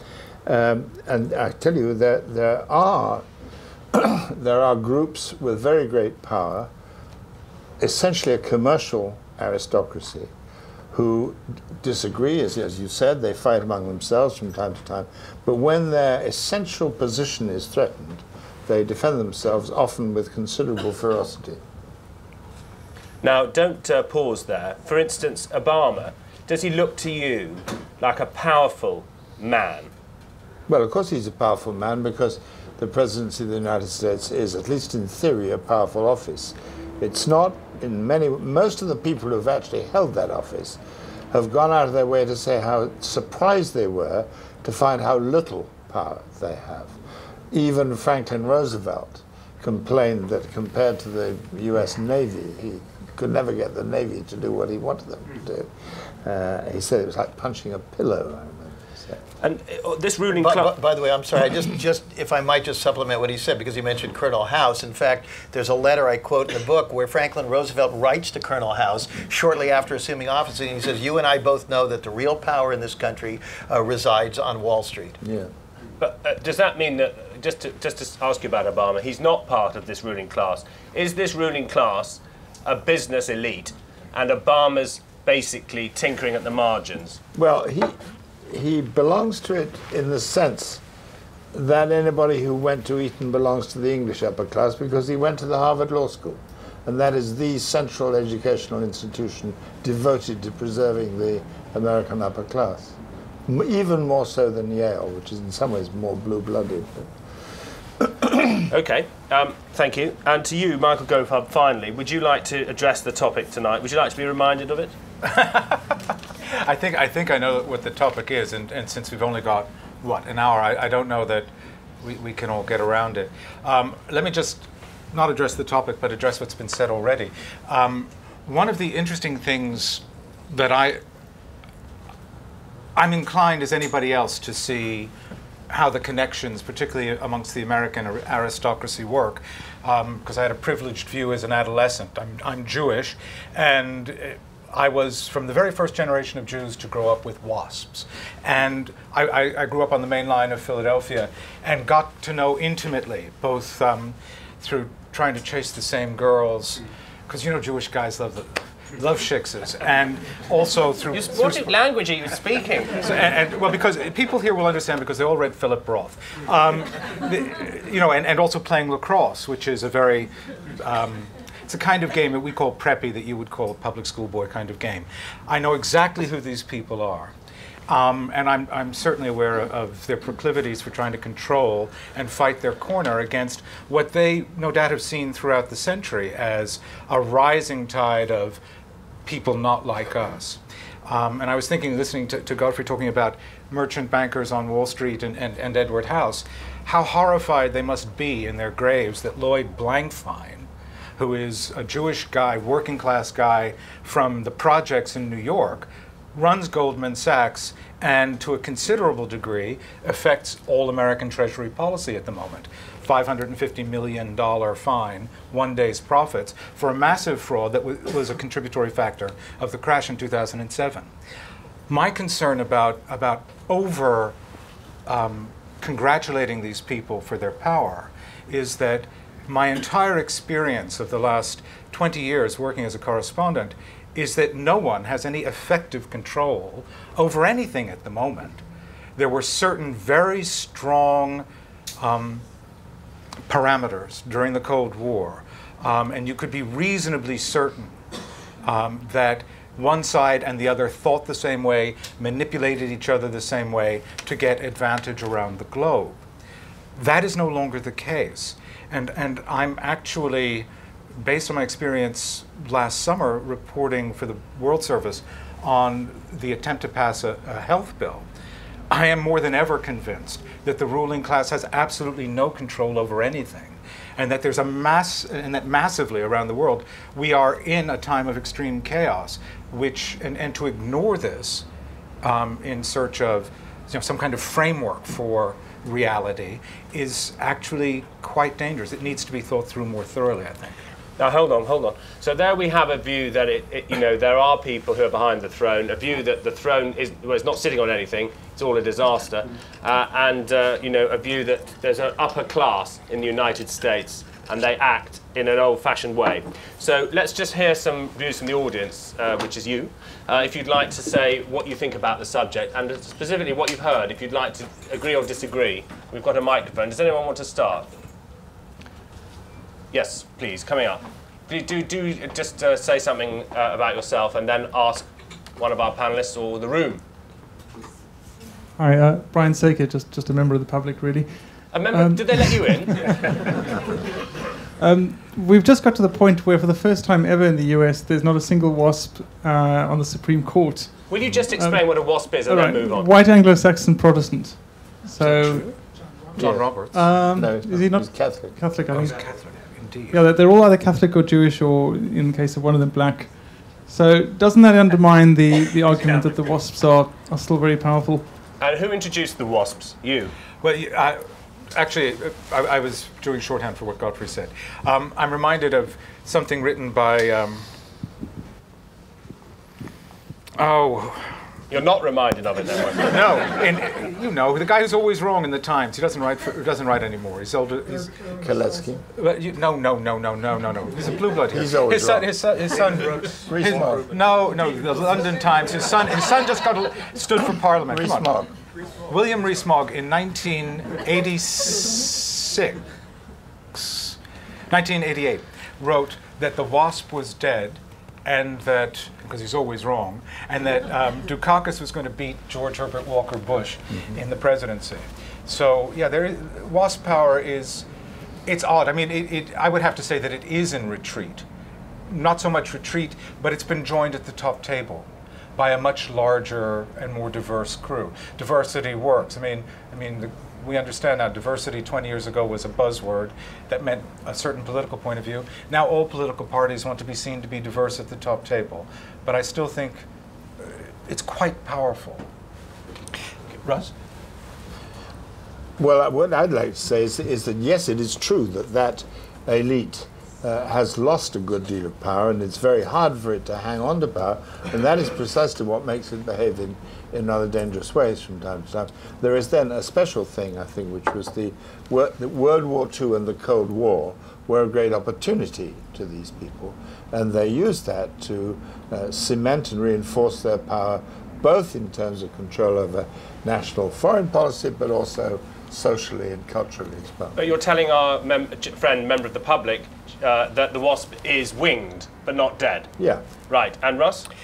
Um, and I tell you that there are, there are groups with very great power, essentially a commercial aristocracy, who disagree, as, as you said, they fight among themselves from time to time. But when their essential position is threatened, they defend themselves often with considerable ferocity. Now, don't uh, pause there. For instance, Obama, does he look to you like a powerful man? Well, of course, he's a powerful man because the presidency of the United States is, at least in theory, a powerful office. It's not in many, most of the people who've actually held that office have gone out of their way to say how surprised they were to find how little power they have. Even Franklin Roosevelt complained that compared to the US Navy, he could never get the Navy to do what he wanted them to do. Uh, he said it was like punching a pillow, And uh, this ruling By, class. by, by the way, I'm sorry. I just, just if I might just supplement what he said because he mentioned Colonel House. In fact, there's a letter I quote in the book where Franklin Roosevelt writes to Colonel House shortly after assuming office, and he says, "You and I both know that the real power in this country uh, resides on Wall Street." Yeah. But uh, does that mean that, just to, just to ask you about Obama, he's not part of this ruling class? Is this ruling class a business elite and Obama's basically tinkering at the margins? Well, he he belongs to it in the sense that anybody who went to Eton belongs to the English upper class because he went to the Harvard Law School, and that is the central educational institution devoted to preserving the American upper class, even more so than Yale, which is in some ways more blue-blooded. Okay, um, thank you. And to you, Michael Goldfarb, finally, would you like to address the topic tonight? Would you like to be reminded of it? I think I think I know what the topic is, and, and since we've only got what an hour, I, I don't know that we, we can all get around it. Um, let me just not address the topic, but address what's been said already. Um, one of the interesting things that I I'm inclined as anybody else to see how the connections, particularly amongst the American aristocracy, work. Because I had a privileged view as an adolescent. I'm, I'm Jewish, and uh, I was from the very first generation of Jews to grow up with WASPs. And I, I, I grew up on the main line of Philadelphia and got to know intimately, both um, through trying to chase the same girls, because you know Jewish guys love the love shiksas, and also through, You, through what language are you speaking? so, and, and well, because people here will understand because they all read Philip Roth, um, the, you know, and, and also playing lacrosse, which is a very, um, it's a kind of game that we call preppy that you would call a public school boy kind of game. I know exactly who these people are, Um, and I'm, I'm certainly aware of their proclivities for trying to control and fight their corner against what they no doubt have seen throughout the century as a rising tide of people not like us. Um, and I was thinking, listening to, to, Godfrey talking about merchant bankers on Wall Street and, and, and Edward House, how horrified they must be in their graves that Lloyd Blankfein, who is a Jewish guy, working class guy from the projects in New York, runs Goldman Sachs and to a considerable degree affects all American Treasury policy at the moment. $550 million fine, one day's profits, for a massive fraud that was a contributory factor of the crash in 2007. My concern about, about over um, congratulating these people for their power is that my entire experience of the last 20 years working as a correspondent is that no one has any effective control over anything at the moment. There were certain very strong um, parameters during the Cold War, um, and you could be reasonably certain um, that one side and the other thought the same way, manipulated each other the same way to get advantage around the globe. That is no longer the case. And, and I'm actually, based on my experience last summer reporting for the World Service on the attempt to pass a, a health bill, I am more than ever convinced that the ruling class has absolutely no control over anything. And that there's a mass, and that massively around the world, we are in a time of extreme chaos, which, and, and to ignore this um, in search of you know, some kind of framework for reality is actually quite dangerous. It needs to be thought through more thoroughly, I think. Now hold on, hold on. So there we have a view that it, it, you know, there are people who are behind the throne. A view that the throne is well, not sitting on anything. It's all a disaster, uh, and uh, you know, a view that there's an upper class in the United States and they act in an old-fashioned way. So let's just hear some views from the audience, uh, which is you. Uh, if you'd like to say what you think about the subject and specifically what you've heard, if you'd like to agree or disagree, we've got a microphone. Does anyone want to start? Yes, please, coming up. Do, do, do just uh, say something uh, about yourself and then ask one of our panelists or the room. Hi, uh, Brian Saker, just, just a member of the public, really. A member, um, did they let you in? um, we've just got to the point where, for the first time ever in the US, there's not a single WASP uh, on the Supreme Court. Will you just explain um, what a WASP is and right, then move on? White Anglo-Saxon Protestant. So, John Roberts. Um, no, is he not he's Catholic? Catholic, I oh, think. Catholic, indeed. Yeah, they're all either Catholic or Jewish, or in the case of one of them, black. So, doesn't that undermine the, the argument that the WASPs are, are still very powerful? And who introduced the WASPs? You. Well, I, actually, I, I, was doing shorthand for what Godfrey said. Um, I'm reminded of something written by. Um, oh. You're not reminded of it, then. no, and you know the guy who's always wrong in the Times. He doesn't write. For, doesn't write anymore. He's older. He's, Kaletsky. You, no, no, no, no, no, no, no. He's a blue blood. He's always his son, his son. His son. His, no, no. The London Times. His son. His son just got stood for Parliament. Rees Mogg. William Rees-Mogg in 1986, 1988, wrote that the wasp was dead and that, because he's always wrong, and that um, Dukakis was going to beat George Herbert Walker Bush mm-hmm. in the presidency. So, yeah, there is, wasp power is, it's odd. I mean, it, it, I would have to say that it is in retreat. Not so much retreat, but it's been joined at the top table by a much larger and more diverse crew. Diversity works. I mean, I mean, the, we understand now diversity 20 years ago was a buzzword that meant a certain political point of view. Now all political parties want to be seen to be diverse at the top table. But I still think uh, it's quite powerful. Russ? Well, what I'd like to say is, is that yes, it is true that that elite uh, has lost a good deal of power, and it's very hard for it to hang on to power, and that is precisely what makes it behave in, in rather dangerous ways from time to time. There is then a special thing, I think, which was the, the World War II and the Cold War were a great opportunity to these people, and they used that to uh, cement and reinforce their power, both in terms of control over national foreign policy, but also socially and culturally as well. But you're telling our mem- friend, member of the public, uh, that the wasp is winged but not dead. Yeah. Right. And Russ?